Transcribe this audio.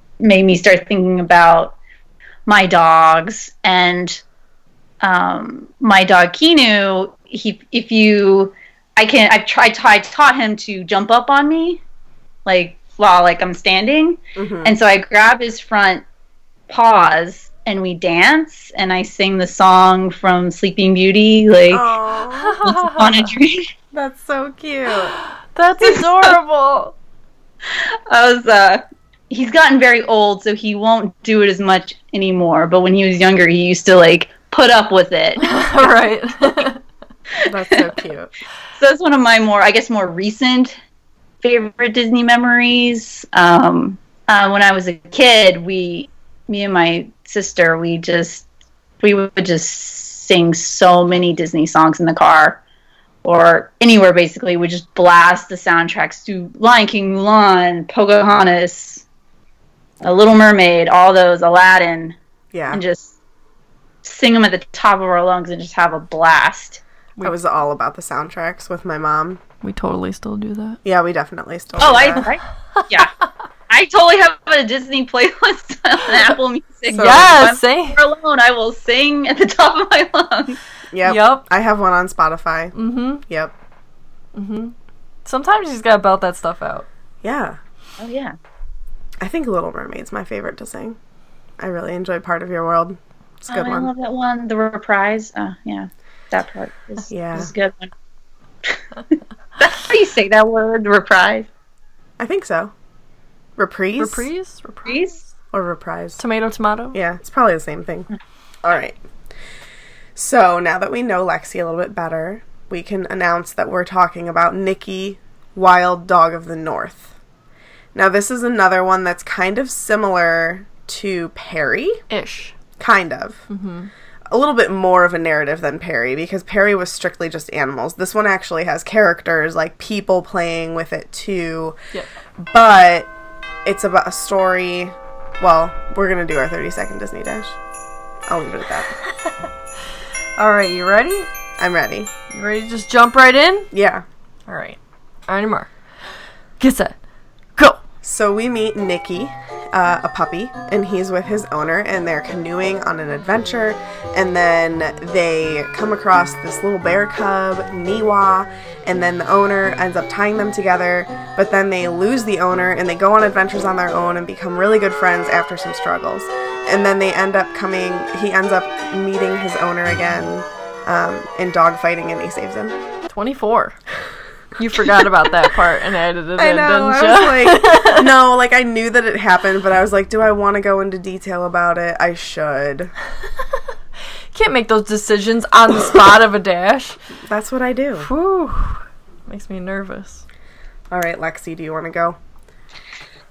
made me start thinking about my dogs and um, my dog Kinu. He, if you, I can, I tried, I taught him to jump up on me, like while like I'm standing, Mhm. and so I grab his front paws and we dance and I sing the song from Sleeping Beauty, like Oh, "Once on a dream. that's so cute. That's adorable. I was uh he's gotten very old so he won't do it as much anymore, but when he was younger he used to like put up with it. All right. That's so cute. so that's one of my more I guess more recent favorite Disney memories. Um uh, when I was a kid, we me and my sister, we just we would just sing so many Disney songs in the car or anywhere basically. We just blast the soundtracks to Lion King, Mulan, Pocahontas, A Little Mermaid, all those, Aladdin, Yeah. and just sing them at the top of our lungs and just have a blast. I was all about the soundtracks with my mom. we totally still do that. Yeah, we definitely still. Oh, do I, that. I- yeah. I totally have a Disney playlist on Apple Music. So- yes, When same. I'm alone, I will sing at the top of my lungs. Yep. Yep. I have one on Spotify. hmm Yep. Sometimes you just gotta belt that stuff out. Yeah. Oh yeah, I think Little Mermaid's my favorite to sing. I really enjoy Part of Your World. It's a good Oh, I one. love that one. The reprise. Oh yeah, that part is, Yeah. is a good one. That's how you say that word, reprise. I think so. Reprise? Reprise? Reprise? Reprise? Or reprise. Tomato, tomato? Yeah, it's probably the same thing. All right. So now that we know Lexi a little bit better, we can announce that we're talking about Nikki, Wild Dog of the North. Now, this is another one that's kind of similar to Perry, Ish. kind of. A little bit more of a narrative than Perry because Perry was strictly just animals. This one actually has characters, like people playing with it too Yep. but it's about a story. Well, we're gonna do our 30 second Disney dash. I'll leave it at that. All right, you ready? I'm ready. You ready to just jump right in? Yeah. All right. On your mark. Get set. Go. So we meet Nicky, uh, a puppy, and he's with his owner, and they're canoeing on an adventure. And then they come across this little bear cub, Niwa, and then the owner ends up tying them together. But then they lose the owner, and they go on adventures on their own and become really good friends after some struggles. And then they end up coming, he ends up meeting his owner again um, in dogfighting, and he saves him. 24. You forgot about that part and added it I in, know. didn't I you? was like, no, like I knew that it happened, but I was like, do I want to go into detail about it? I should. Can't make those decisions on the spot of a dash. That's what I do. Whew. Makes me nervous. All right, Lexi, do you want to go?